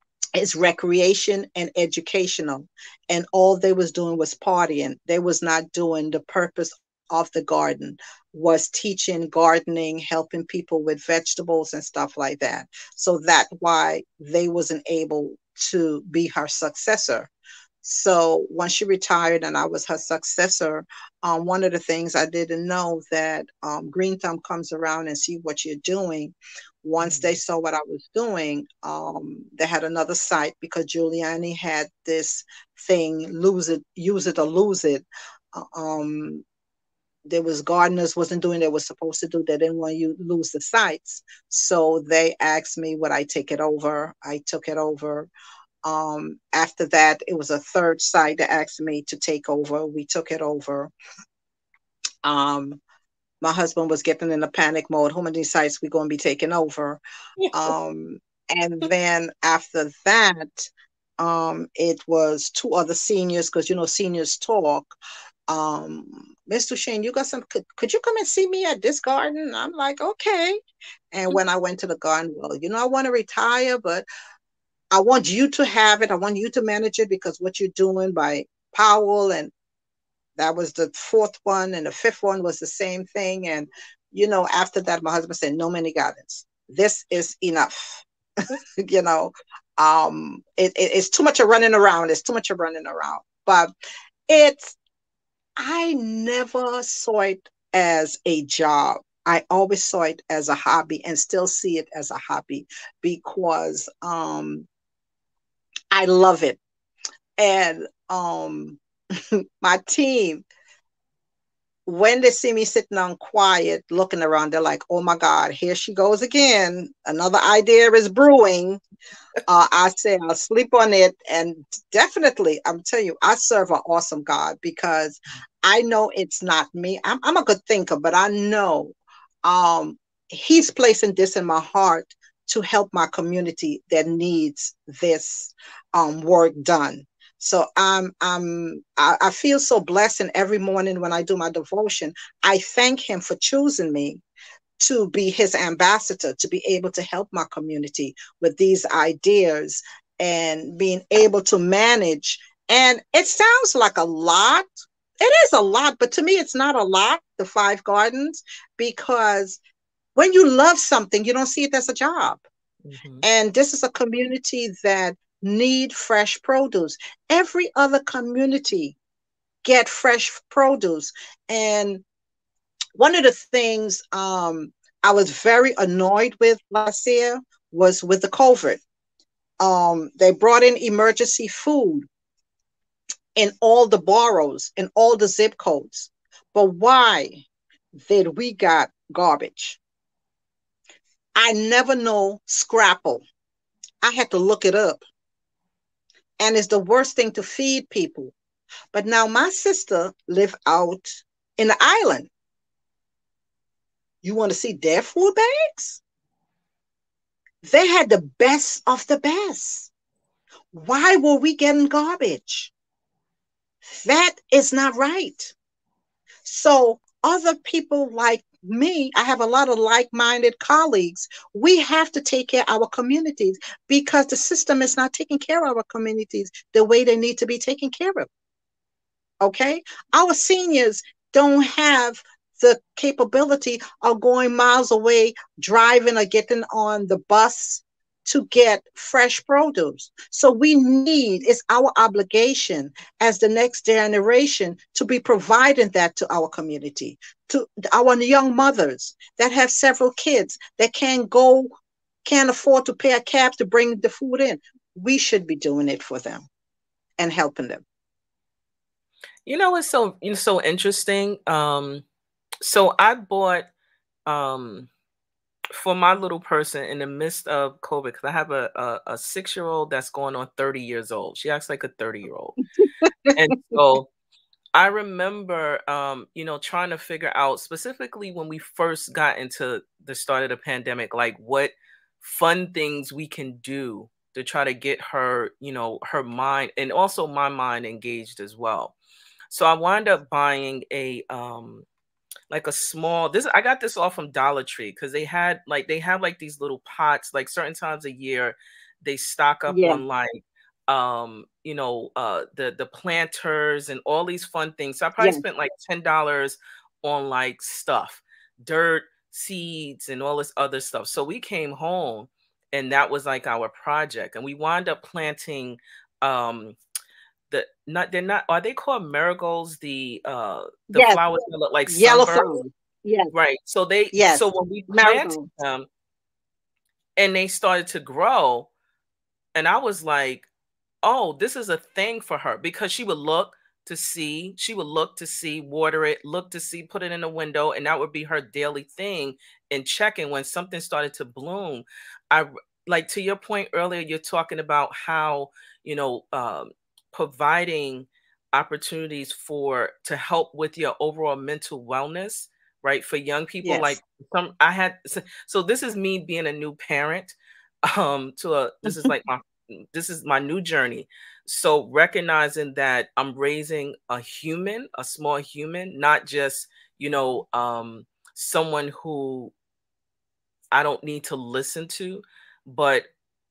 It's recreation and educational and all they was doing was partying. They was not doing the purpose of the garden was teaching gardening helping people with vegetables and stuff like that so that's why they wasn't able to be her successor. So once she retired and I was her successor, um, one of the things I didn't know that um, Green Thumb comes around and see what you're doing. Once they mm-hmm. saw what I was doing, um, they had another site because Giuliani had this thing, lose it, use it or lose it. Uh, um, there was gardeners wasn't doing what was supposed to do. They didn't want you lose the sites. So they asked me would I take it over. I took it over. Um, after that, it was a third site that asked me to take over. We took it over. Um, my husband was getting in a panic mode. How many sites we going to be taking over? um, and then after that, um, it was two other seniors because you know seniors talk um, Mr. Shane, you got some, could, could you come and see me at this garden? I'm like, okay. And when I went to the garden, well, you know, I want to retire, but I want you to have it. I want you to manage it because what you're doing by Powell and that was the fourth one and the fifth one was the same thing. And, you know, after that, my husband said, no many gardens. This is enough. you know, um, it, it, it's too much of running around. It's too much of running around. But it's I never saw it as a job. I always saw it as a hobby and still see it as a hobby because um, I love it. And um, my team, when they see me sitting on quiet, looking around, they're like, oh my God, here she goes again. Another idea is brewing uh, I say I'll sleep on it. And definitely, I'm telling you, I serve an awesome God because I know it's not me. I'm, I'm a good thinker, but I know um, He's placing this in my heart to help my community that needs this um, work done. So I'm I'm I, I feel so blessed, and every morning when I do my devotion, I thank Him for choosing me to be his ambassador, to be able to help my community with these ideas and being able to manage. And it sounds like a lot. It is a lot, but to me, it's not a lot, the five gardens, because when you love something, you don't see it as a job. Mm-hmm. And this is a community that need fresh produce. Every other community get fresh produce. And one of the things um, I was very annoyed with last year was with the COVID. Um, they brought in emergency food in all the boroughs, in all the zip codes. But why did we got garbage? I never know scrapple. I had to look it up. And it's the worst thing to feed people. But now my sister live out in the island. You want to see their food bags? They had the best of the best. Why were we getting garbage? That is not right. So, other people like me, I have a lot of like minded colleagues. We have to take care of our communities because the system is not taking care of our communities the way they need to be taken care of. Okay? Our seniors don't have the capability of going miles away, driving or getting on the bus to get fresh produce. So we need, it's our obligation as the next generation to be providing that to our community, to our young mothers that have several kids that can't go, can't afford to pay a cab to bring the food in. We should be doing it for them and helping them. You know, it's so know so interesting. Um, so I bought um for my little person in the midst of COVID, because I have a, a, a six year old that's going on 30 years old. She acts like a 30 year old. and so I remember, um, you know, trying to figure out specifically when we first got into the start of the pandemic, like what fun things we can do to try to get her, you know, her mind and also my mind engaged as well. So I wound up buying a um like a small this I got this all from Dollar Tree because they had like they have like these little pots like certain times a year they stock up yeah. on like um you know uh the the planters and all these fun things so i probably yeah. spent like ten dollars on like stuff dirt seeds and all this other stuff so we came home and that was like our project and we wound up planting um the not they're not are they called marigolds the uh the yes. flowers that look like yellow flowers. Yeah right. So they yeah so when we planted them and they started to grow and i was like oh this is a thing for her because she would look to see she would look to see water it look to see put it in the window and that would be her daily thing and checking when something started to bloom. I like to your point earlier you're talking about how you know um, providing opportunities for to help with your overall mental wellness right for young people yes. like some i had so, so, this is me being a new parent um to a this is like my this is my new journey so recognizing that i'm raising a human a small human not just you know um someone who i don't need to listen to but